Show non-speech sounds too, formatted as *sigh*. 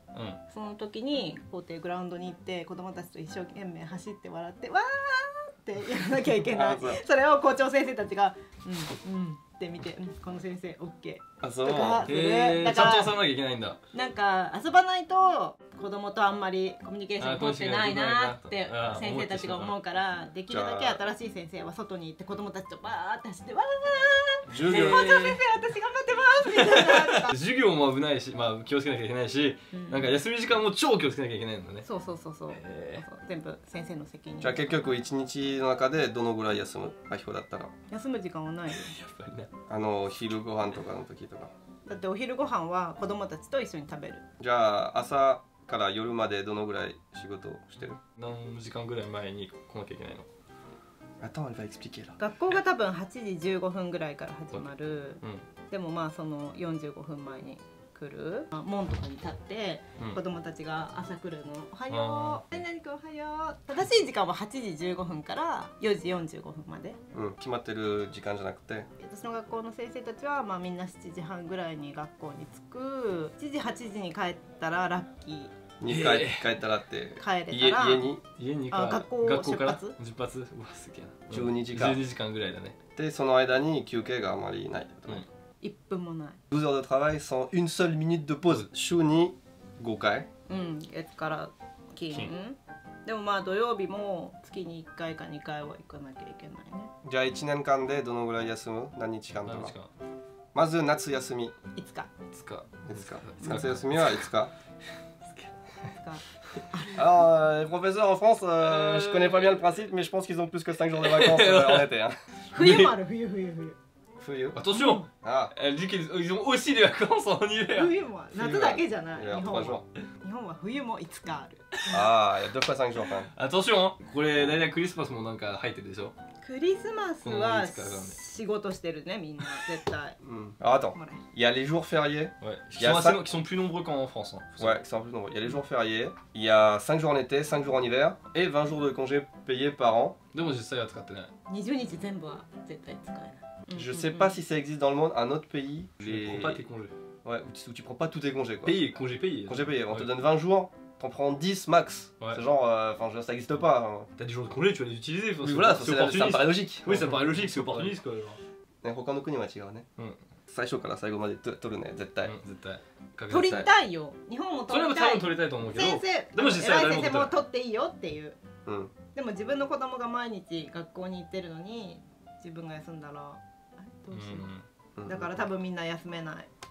うん。その時に校庭グラウンドに行って子供たちと一生懸命走って笑ってわーってやらなきゃいけない。あそう。それを校長先生たちが「うんうん」って見て、うん「この先生 OK あ、そ」とかするへえだからなきゃいけないんだ。なんか遊ばないと子供とあんまりコミュニケーション取ってないなってあ先生たちが思うからできるだけ新しい先生は外に行って子供たちとバーって走ってわー授業校長先生私頑張ってますみたいな。授業も危ないし、まあ、気をつけなきゃいけないし、うん。なんか休み時間も超気をつけなきゃいけないんだね。そうそうそうそう。へそうそう全部先生の責任。じゃあ結局一日の中でどのぐらい休むアキコだったら？休む時間はないよ。やっぱりね。あの昼ご飯とかの時とか。だってお昼ご飯は子供たちと一緒に食べる。じゃあ朝から夜までどのぐらい仕事をしてる？何時間ぐらい前に来なきゃいけないの？Attends, elle va expliquer là. 学校が多分8時15分ぐらいから始まる。うん。でもまあその45分前に来る、まあ、門とかに立ってうん。子供たちが朝来るの「おはあよう。何々くんおはよう」正しい時間は8時15分から4時45分まで。うん。決まってる時間じゃなくて。私の学校の先生たちは、まあ、みんな7時半ぐらいに学校に着く。7時8時に帰ったらラッキーに帰,、え帰ったらって帰れ家たら。家に？家にかあ学校学校から？出発？出発？うわすげえな。12時間12時間ぐらいだね。でその間に休憩があまりない、うん。1分もない。12 heures de travail sans une seule minute de pause. 週に5回。うん。月から金。金。でもまあ土曜日も月に1回か2回は行かなきゃいけないね。じゃあ1年間でどのぐらい休む？何日間とか？何日間？まず夏休み。いつかいつかいつかいつか夏休みはいつかいつか Alors, euh, professeur en France, euh, je euh, connais pas bien le principe, mais je pense qu'ils ont plus que 5 jours de *laughs* vacances euh, en été. Hein. Attention. Ah. Elle dit qu'ils ont aussi des vacances en hiver. 冬も夏だけじゃない il y Ah, il y a 2 fois 5 jours quand même. Attention hein. *laughs* Alors attends, il y a les jours fériés ouais. qui, sont qui, sont plus nombreux qu'en France. Hein, ouais, plus nombreux. Il y a les jours fériés, il y a 5 jours en été, 5 jours en hiver et 20 jours de congés payés par an. J'essaie de traiter. Je mm, sais mm, pas mm. si ça existe dans le monde, un autre pays. Je les... prends pas tes congés. Ouais, où tu, où tu prends pas tous tes congés congés payés. Congés payés, on te donne 20 jours t'en prends 10 max. Ouais. C'est genre, euh, enfin, dire, ça existe pas. hein. T'as des jours de congé, tu vas les utiliser Oui, voilà, c'est c'est- ça me paraît logique. Oui ça paraît logique, c'est opportuniste quoi genre ね、他の国は違うね。うん最初から最後までと取るね、絶対。うん絶対確取実りたいよ日本もそれも取りたい多分取りたいと思うけど先生でも実際先生誰も取ってないいいよっていううん。でも自分の子供が毎日学校に行ってるのに自分が休んだらあれどうしようんうだから多分みんな休めない